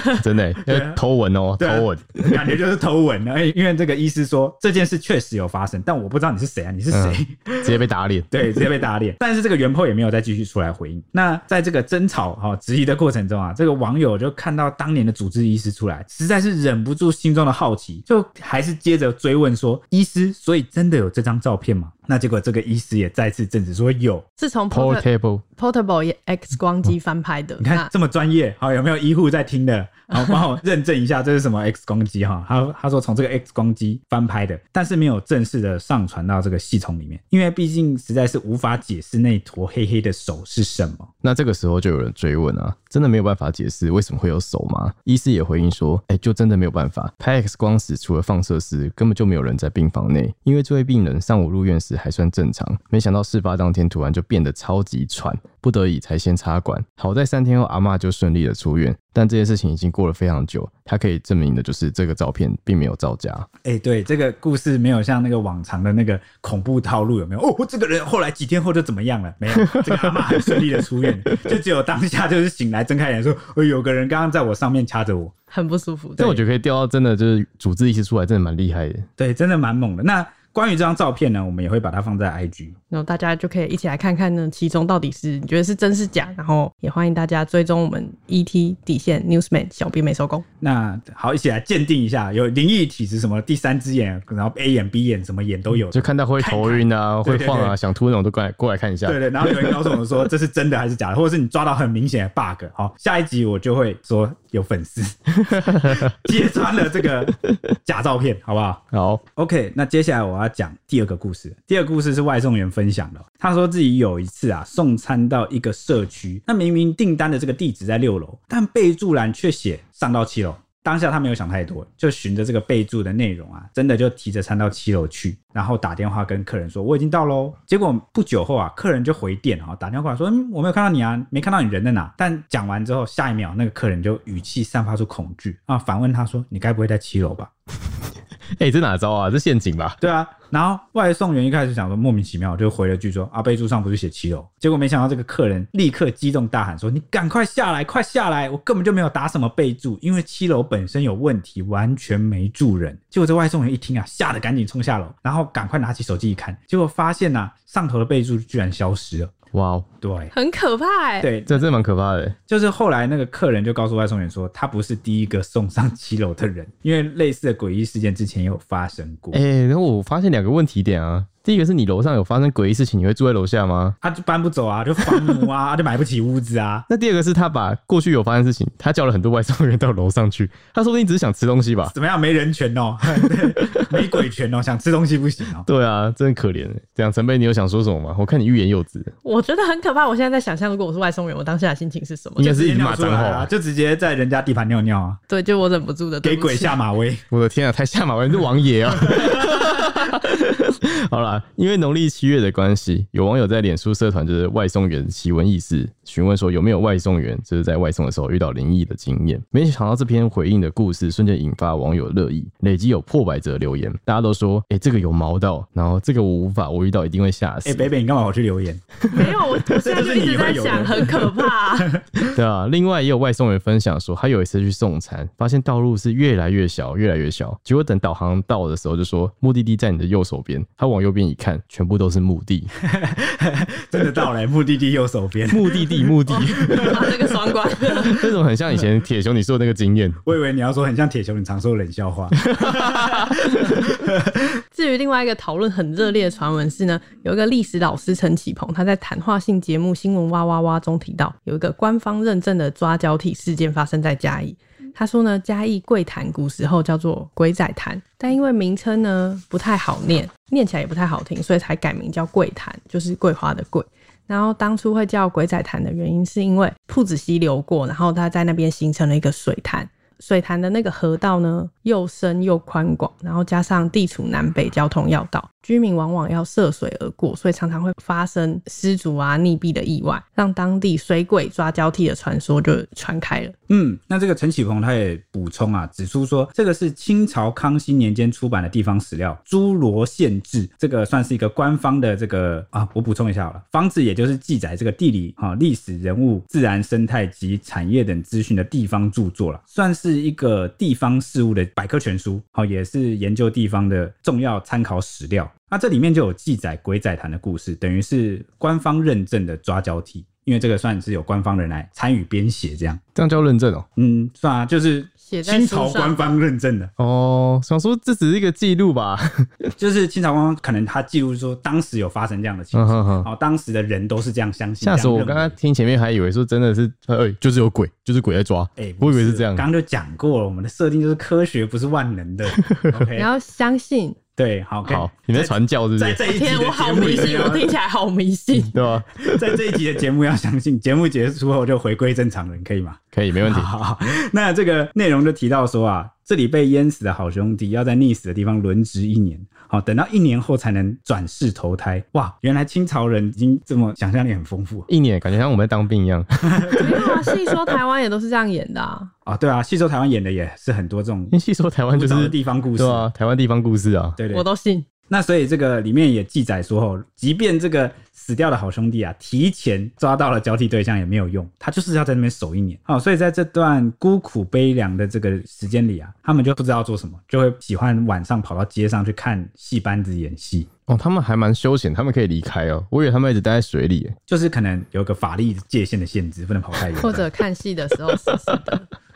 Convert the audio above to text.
真的、欸，对啊要偷文哦、对啊偷文。感觉就是偷吻了。因为这个医师说这件事确实有发生，但我不知道你是谁啊，你是谁？直接被打脸。对，直接被打脸。但是这个原 po 也没有再继续出来回应。那在这个争吵哈、质疑的过程中啊，这个网友就看到当年的主治医师出来，实在是忍不住心中的好奇，就还是接着追问说：“医师，所以真的有这张照片吗？”那结果这个医师也再次证实说有。自从 Porter- Portable， Portable X 光机翻拍 的，你那看这么专业，好有没有医护在听的？好，帮我认证一下这是什么 X 光机哈？他他说从这个 X 光机翻拍的，但是没有正式的上传到这个系统里面，因为毕竟实在是无法解释那坨黑黑的手是什么。那这个时候就有人追问啊，真的没有办法解释为什么会有手吗？医师也回应说，哎、就真的没有办法。拍 X 光时，除了放射师，根本就没有人在病房内，因为这位病人上午入院时还算正常，没想到事发当天突然就变得超级喘，不得已才先插管。好在三天后阿嬷就顺利的出院，但这件事情已经过了非常久，他可以证明的就是这个照片并没有造假。哎、对，这个故事没有像那个往常的那个恐怖套路，有没有？哦，这个人后来几天后就怎么样了？没有，这个阿妈很顺利的出院，就只有当下就是醒来睁开眼说，哦，有个人刚刚在我上面掐着我。很不舒服。但我觉得可以调到真的就是组织一起出来，真的蛮厉害的。对，真的蛮猛的。那关于这张照片呢，我们也会把它放在 IG。然后大家就可以一起来看看呢，其中到底是你觉得是真是假。然后也欢迎大家追踪我们 ET 底线 Newsman 小编没收工。那好，一起来鉴定一下，有灵异体质什么第三只眼，然后 A 眼、B 眼什么眼都有。就看到会头晕啊，看会对晃对对啊，想吐那种都过来过来看一下。对对，然后有人告诉我们 说这是真的还是假的，或者是你抓到很明显的 bug。好，下一集我就会说有粉 丝揭穿了这个假照片，好不好？好， OK，那接下来我要讲第二个故事。第二个故事是外送员分享的哦，他说自己有一次啊送餐到一个社区，那明明订单的这个地址在六楼，但备注栏却写上到七楼。当下他没有想太多，就循着这个备注的内容啊，真的就提着餐到七楼去，然后打电话跟客人说我已经到喽。结果不久后啊，客人就回电啊，打电话过来说、嗯、我没有看到你啊，没看到你人在哪。但讲完之后，下一秒那个客人就语气散发出恐惧啊，反问他说你该不会在七楼吧？哎、这哪招啊？这陷阱吧？对啊，然后外送员一开始想说莫名其妙，就回了句说啊，备注上不是写七楼，结果没想到这个客人立刻激动大喊说你赶快下来，快下来！我根本就没有打什么备注，因为七楼本身有问题，完全没住人。结果这外送员一听啊，吓得赶紧冲下楼，然后赶快拿起手机一看，结果发现呐、上头的备注居然消失了。哇哦，对很可怕哎、对，这真的蛮可怕的。就是后来那个客人就告诉外送员说，他不是第一个送上七楼的人，因为类似的诡异事件之前也有发生过。哎、然后我发现两个问题点啊，第一个是你楼上有发生诡异事情，你会住在楼下吗？他就搬不走啊，就房奴 啊，就买不起屋子啊，那第二个是他把过去有发生事情，他叫了很多外送员到楼上去，他说不定只是想吃东西吧？怎么样？没人权哦， 对没鬼权哦，想吃东西不行哦。对啊，真的可怜。这样，陈贝，你有想说什么吗？我看你欲言又止，我觉得很可怕。我现在在想象，如果我是外送员，我当下的心情是什么应？该直是接一直尿骂出脏来话啊，啊。就直接在人家地盘尿尿啊，对，就我忍不住的，给对不鬼起下马威。我的天啊，太下马威，你是王爷啊！ 好啦，因为农历七月的关系，有网友在脸书社团就是外送员奇闻异事，询问说有没有外送员就是在外送的时候遇到灵异的经验。没想到这篇回应的故事瞬间引发网友热议，累积有破百则留言，大家都说：“哎、这个有毛到，然后这个我无法，我遇到一定会吓 死。哎、北北，你干嘛跑去留言？没有，我我现在就一直在这就是你会有的想，很可怕、 对啊，另外也有外送员分享说，他有一次去送餐，发现道路是越来越小，越来越小。结果等导航到的时候，就说目的地在你的右手边。他往右边一看，全部都是墓地， 真的到了、目的地右手边。墓地 地墓地，把这个双关。这种很像以前铁熊你说的那个经验。我以为你要说很像铁熊，你常说的冷笑话。至于另外一个讨论很热烈的传闻是呢，有一个历史老师陈启鹏，他在谈话性节目《新闻哇哇哇》中提到，有一个官方认证的抓交替事件发生在嘉义。他说呢，嘉义贵潭古时候叫做鬼仔潭，但因为名称呢不太好念，念起来也不太好听，所以才改名叫贵潭，就是桂花的桂。然后当初会叫鬼仔潭的原因，是因为铺子溪流过，然后它在那边形成了一个水潭。水潭的那个河道呢，又深又宽广，然后加上地处南北交通要道，居民往往要涉水而过，所以常常会发生失足啊、溺毙的意外，让当地水鬼抓交替的传说就传开了。嗯，那这个陈启鹏他也补充啊，指出说这个是清朝康熙年间出版的地方史料《诸罗县志》，这个算是一个官方的这个啊，我补充一下好了，方志也就是记载这个地理啊、历史人物、自然生态及产业等资讯的地方著作了，算是一个地方事务的百科全书，好、也是研究地方的重要参考史料。那这里面就有记载鬼仔坛的故事，等于是官方认证的抓交替。因为这个算是有官方人来参与编写这样，这样叫认证哦。嗯，算啊，就是写在清书朝官上方认证的，哦，想说这只是一个记录 吧。就是清朝官方可能他记录说当时有发生这样的 情嗯况，哼哼哦，当时的人都是这样相信。吓死我！这样认我为刚刚听前面还以为说真的是，哎、就是有鬼，就是鬼在抓。哎，不我以为是这样。刚刚就讲过了，我们的设定就是科学不是万 能的。OK，你要相信，对，好，好，你在传教是不在是？这哎一集天，的我节好目迷里信，面我要，听起来好迷信。对啊吧？ 在这一集的节目要相信，节目结束后就回归正常人，可以吗？可以，没问题。好好，那这个内容就提到说啊，这里被淹死的好兄弟要在溺死的地方轮值一年，好，等到一年后才能转世投胎。哇，原来清朝人已经这么想象力很丰富一年感觉像我们在当兵一样。 没有啊，戏说台湾也都是这样演的、啊。啊、对啊，戏说台湾演的也是很多这种因为细说台湾就古早的是地方故事，对啊，台湾地方故事啊，对对我都信。那所以这个里面也记载说，哦，即便这个死掉的好兄弟啊，提前抓到了交替对象也没有用，他就是要在那边守一年。哦，所以在这段孤苦悲凉的这个时间里啊，他们就不知道做什么，就会喜欢晚上跑到街上去看戏班子演戏。哦，他们还蛮休闲，他们可以离开哦。我以为他们一直待在水里耶，就是可能有个法律界限的限制，不能跑太远。 或者看戏的时候死死的，